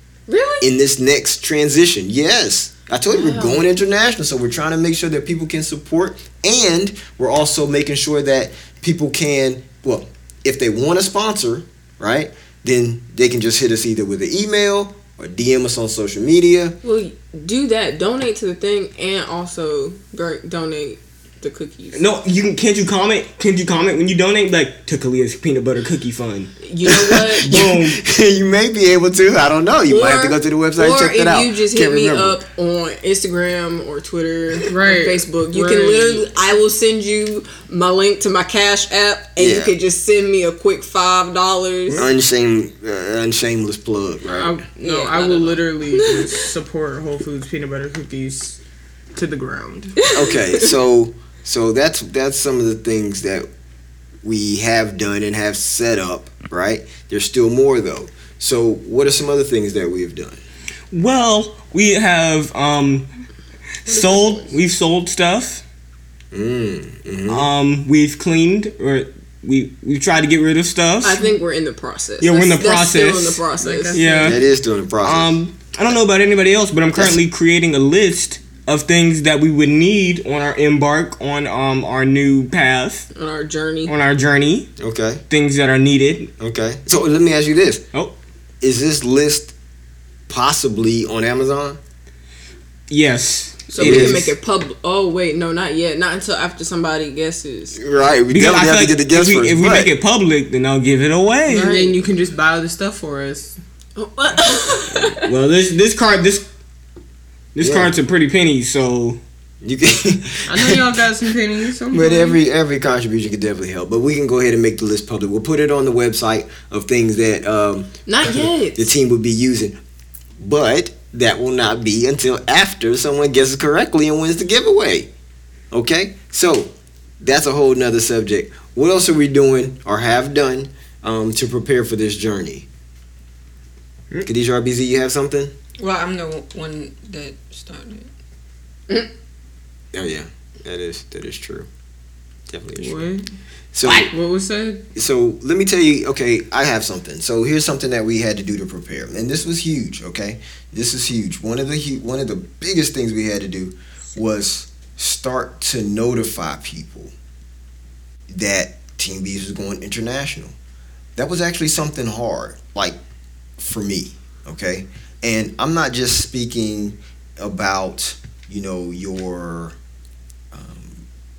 really? in this next transition. Yes. I told you we're going international, so we're trying to make sure that people can support and we're also making sure that people can well, if they want a sponsor, right, then they can just hit us either with an email or DM us on social media. Well, do that. Donate to the thing and also bur- donate the cookies. No, you can, can't you comment? Can't you comment when you donate? Like to Kalia's peanut butter cookie fund. You know what? Boom. you may be able to, I don't know. You might have to go to the website and or check if that out. you just Can't hit me remember. up on Instagram or Twitter, Right, or Facebook, you right. can literally. I will send you my link to my Cash app, and you Yeah. can just send me a quick five dollars. Unshame, uh, unshameless plug, right? I, no, Yeah, I not will at all. literally just support Whole Foods peanut butter cookies to the ground. okay, so so that's that's some of the things that we have done and have set up, right? There's still more though. So what are some other things that we have done? Well, we have um sold. We've sold stuff. Mm, mhm. Um, we've cleaned or we we tried to get rid of stuff. I think we're in the process. Yeah, we're in the That's- that's process. Still in the process. yeah. That is still in the process. Um, I don't know about anybody else, but I'm currently creating a list of things that we would need on our embark on um our new path on our journey. on our journey. Okay. Things that are needed. Okay. So let me ask you this: Oh. Is this list possibly on Amazon? Yes. So It we is. can make it public. Oh wait, no, not yet. Not until after somebody guesses. Right. We Because I definitely have to get feel like the guess if we, first. if we but- make it public, then I'll give it away. And then you can just buy the stuff for us. Well, this this card this this Yeah. card's a pretty penny, so you can. I know y'all got some pennies. Some But every every contribution could definitely help. But we can go ahead and make the list public. We'll put it on the website of things that um, Not yet. the team would be using. But that will not be until after someone guesses correctly and wins the giveaway. Okay? So that's a whole nother subject. What else are we doing or have done um, to prepare for this journey? Khadijah RBZ, you have something? Well, I'm the one that started. Oh yeah. That is that is true. Definitely is true. What? So What was said? so let me tell you okay i have something so here's something that we had to do to prepare and this was huge okay this is huge one of the hu- one of the biggest things we had to do was start to notify people that team bees was going international that was actually something hard like for me okay and i'm not just speaking about you know your um,